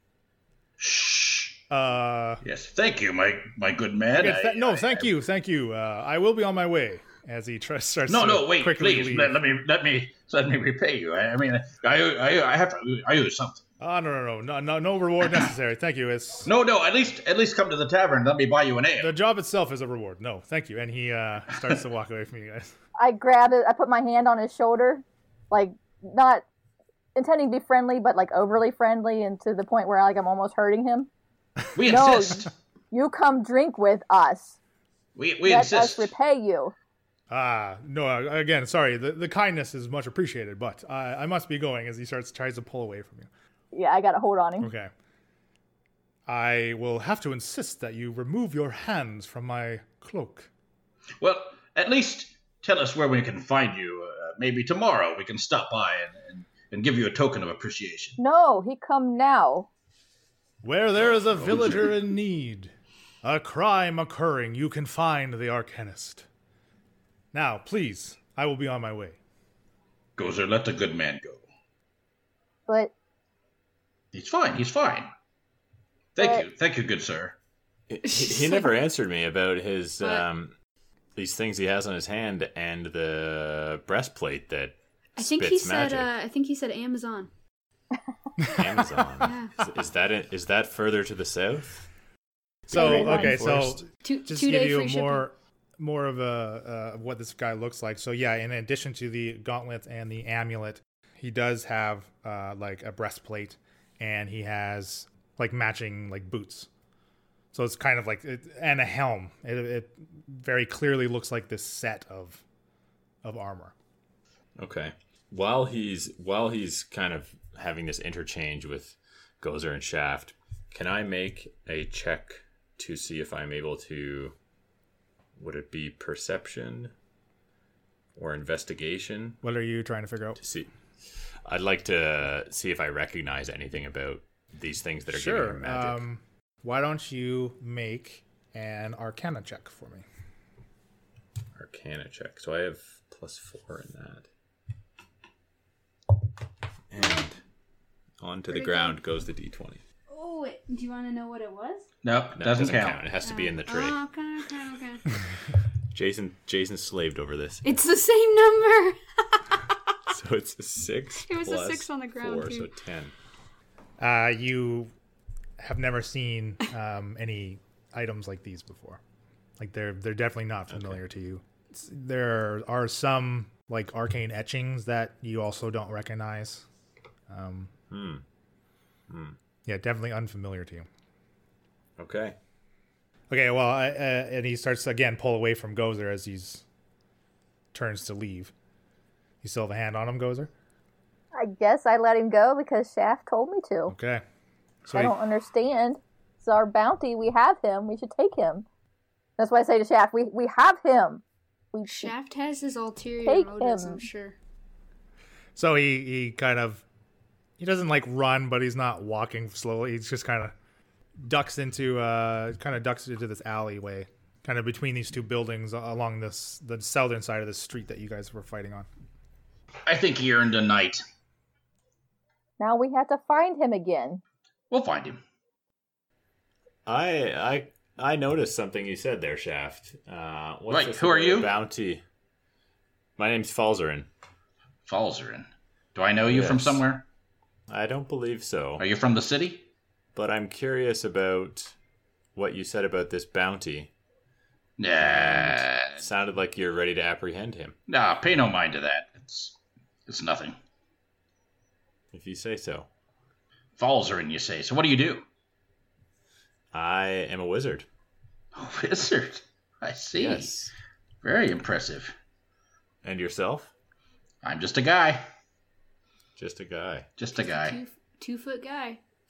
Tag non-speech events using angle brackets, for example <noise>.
Shh. Uh, Yes, thank you, my my good man. okay, th- I- no, I- thank you, thank you. Uh, I will be on my way. As he tries, starts No, to no, wait, quickly please leave. let, let me let me <laughs> let me repay you. I, I mean, I, I I have to I owe you something. Ah, no, no, no, no, no, no reward necessary. Thank you. It's No, no, at least at least come to the tavern. Let me buy you an ale. the job itself is a reward. No, thank you. And he uh, starts to walk away from you guys. I grab it. I put my hand on his shoulder, like not intending to be friendly, but like overly friendly, and to the point where like I'm almost hurting him. we no. insist. You come drink with us. We we Let us insist. repay you. Ah, no, uh, again, sorry. The, the kindness is much appreciated, but I, I must be going as he starts tries to pull away from you. Yeah, I got a hold on him. Okay. I will have to insist that you remove your hands from my cloak. well, at least tell us where we can find you. Uh, maybe tomorrow we can stop by and, and and give you a token of appreciation. No, he come now. Where there is a villager in need, a crime occurring, you can find the arcanist. Now, please, I will be on my way. Gozer, let the good man go. But He's fine. He's fine. Thank But- you, thank you, good sir. <laughs> He, he never answered me about his What? um, these things he has on his hand and the breastplate that I think he spits said. magic. Uh, I think he said Amazon. <laughs> Amazon. is, is that it? Is that further to the south? So, Red Lion okay, so Forest. Two, just two give day you free a shipping. more more of a uh, of what this guy looks like. So yeah, in addition to the gauntlet and the amulet, he does have uh, like a breastplate, and he has like matching like boots. So it's kind of like it, and a helm. It, it very clearly looks like this set of of armor. Okay. While he's while he's kind of having this interchange with Gozer and Shaft, can I make a check to see if I'm able to would it be perception or investigation What are you trying to figure out? to see I'd like to see if I recognize anything about these things that are giving her magic. Um, why don't you make an Arcana check for me? Arcana check. So I have plus four in that. And onto Pretty the ground goes the d20. Oh, wait, do you want to know what it was? Nope, No, it doesn't, count. It has to be in the tray. Oh, okay, okay, okay. <laughs> Jason Jason slaved over <laughs> this. it's the same number. So it's a six. It was a plus six on the ground, Four, too. so ten. Uh, you have never seen um, any items like these before. Like they're they're definitely not familiar to you. It's- there are some like arcane etchings that you also don't recognize. Um, Yeah, definitely unfamiliar to you. Okay. Okay, well, I, uh, and he starts to, again pull away from Gozer as he's turns to leave. You still have a hand on him, Gozer? I guess I let him go because Shaft told me to. Okay. So I he- don't understand. It's our bounty. We have him. We should take him. That's why I say to Shaft, we we have him. We Shaft has his ulterior Take motives, him. I'm sure. So he he kind of he doesn't like run, but he's not walking slowly. He's just kind of ducks into uh kind of ducks into this alleyway, kind of between these two buildings along this the southern side of the street that you guys were fighting on. I think he earned a night. now we have to find him again. We'll find him. I I I noticed something you said there, Shaft. Uh, what's Right, this who are about you? Bounty. My name's Falzarin. Falls are in. Do I know you from Yes. somewhere? I don't believe so, Are you from the city? but I'm curious about what you said about this bounty. Nah. Sounded like you're ready to apprehend him, Nah, pay no mind to that. It's it's nothing. if you say so. Falls are in, you say. So what do you do? <laughs> I am a wizard. Oh, wizard. I see. Yes. Very impressive. And yourself? I'm just a guy. Just a guy. Just a guy. Two, two foot guy.